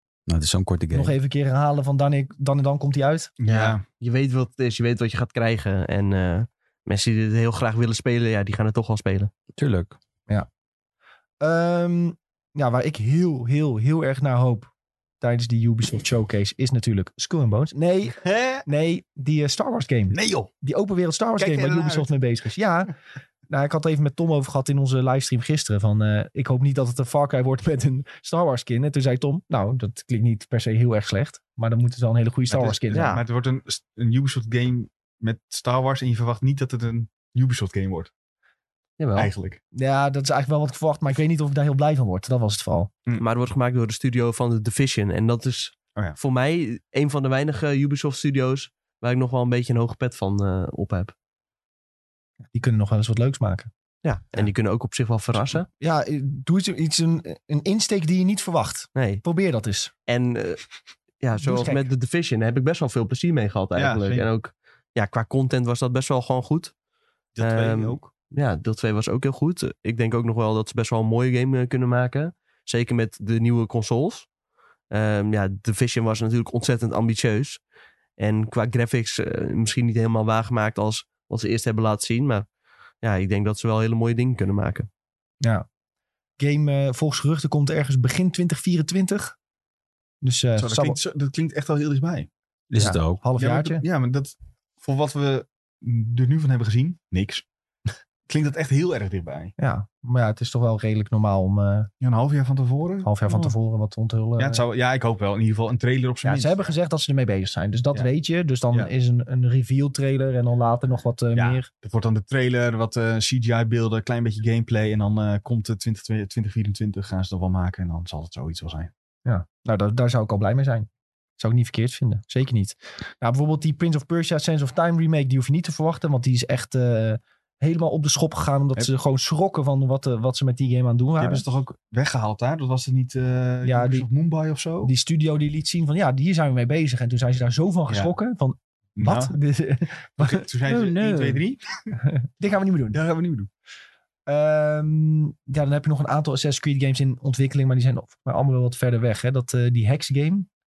het is zo'n korte game. Nog even een keer herhalen van dan, ik- dan en dan komt die uit. Ja. Je weet wat het is, je weet wat je gaat krijgen. En eh, mensen die dit heel graag willen spelen, ja, die gaan het toch wel spelen. Tuurlijk. Ehm, ja, waar ik heel, heel, heel erg naar hoop tijdens die Ubisoft Showcase is natuurlijk Skull and Bones. Nee, Hè? nee, die eh, Star Wars game. Nee joh! Die open wereld Star Wars Kijk game je waar ernaar Ubisoft mee bezig is. Ja, nou, ik had het even met Tom over gehad in onze livestream gisteren. Van, eh, ik hoop niet dat het een Far Cry wordt met een Star Wars skin. En toen zei Tom, nou, dat klinkt niet per se heel erg slecht. Maar dan moet het wel een hele goede Star Maar Wars het is- skin ja. zijn. Maar het wordt een, een Ubisoft game met Star Wars en je verwacht niet dat het een Ubisoft game wordt, Jawel. eigenlijk. Ja, dat is eigenlijk wel wat ik verwacht. Maar ik weet niet of ik daar heel blij van word. Dat was het vooral. Maar het wordt gemaakt door de studio van The Division. En dat is Oh ja. voor mij een van de weinige Ubisoft-studio's waar ik nog wel een beetje een hoge pet van eh, op heb. Die kunnen nog wel eens wat leuks maken. Ja. En die kunnen ook op zich wel verrassen. Ja, eh, doe iets, iets een, een insteek die je niet verwacht. Nee. Probeer dat eens. En eh, ja, zoals gek. met The Division daar heb ik best wel veel plezier mee gehad eigenlijk. zeker. en ook ja, qua content was dat best wel gewoon goed. Dat Ehm, weet ik ook. Ja, deel 2 was ook heel goed. Ik denk ook nog wel dat ze best wel een mooie game eh, kunnen maken. Zeker met de nieuwe consoles. Ehm ja, Division was natuurlijk ontzettend ambitieus. En qua graphics eh, misschien niet helemaal waargemaakt als wat ze eerst hebben laten zien. Maar ja, ik denk dat ze wel hele mooie dingen kunnen maken. Game eh, volgens geruchten komt ergens begin 2024. Dus eh Zo, dat, zal- klinkt, zo- dat klinkt echt al heel dichtbij. Is Ja. het ook. halfjaartje. Ja, maar, dat- ja, maar dat, voor wat we er nu van hebben gezien, niks. klinkt dat echt heel erg dichtbij. Ja, maar ja, het is toch wel redelijk normaal om eh, een Ja, een half jaar van tevoren? half jaar van Oh. tevoren wat te onthullen. Ja, het zou, ja, ik hoop wel. In ieder geval een trailer op Ja, zijn ze minst. hebben gezegd dat ze ermee bezig zijn. Dus dat Ja. weet je. Dus dan Ja. is een, een reveal trailer en dan later nog wat eh, Ja. meer. Het wordt dan de trailer, wat eh, CGI-beelden, klein beetje gameplay. En dan eh, komt het 20, 2024, gaan ze dat wel maken. En dan zal het zoiets wel zijn. Nou, daar, daar zou ik al blij mee zijn. Zou ik niet verkeerd vinden. Zeker niet. Nou, bijvoorbeeld die Prince of Persia Sense of Time remake, die hoef je niet te verwachten. Want die is echt eh, helemaal op de schop gegaan. Omdat Heb- ze gewoon schrokken van wat, eh, wat ze met die game aan het doen Die waren. hebben ze toch ook weggehaald daar? Dat was het niet eh Ja, ja, die- Mumbai of zo? Die studio die liet zien van ja, hier zijn we mee bezig. En toen zijn ze daar zo van geschrokken. Van Nou, wat? Dit, oké, toen zijn ze Oh, nee. 1, 2, 3. dit gaan we niet meer doen. Dat gaan we niet meer doen. Ehm, ja, dan heb je nog een aantal Assassin's Creed games in ontwikkeling. Maar die zijn volgens mij allemaal wel wat verder weg. Hè? Dat, eh, die Hex game,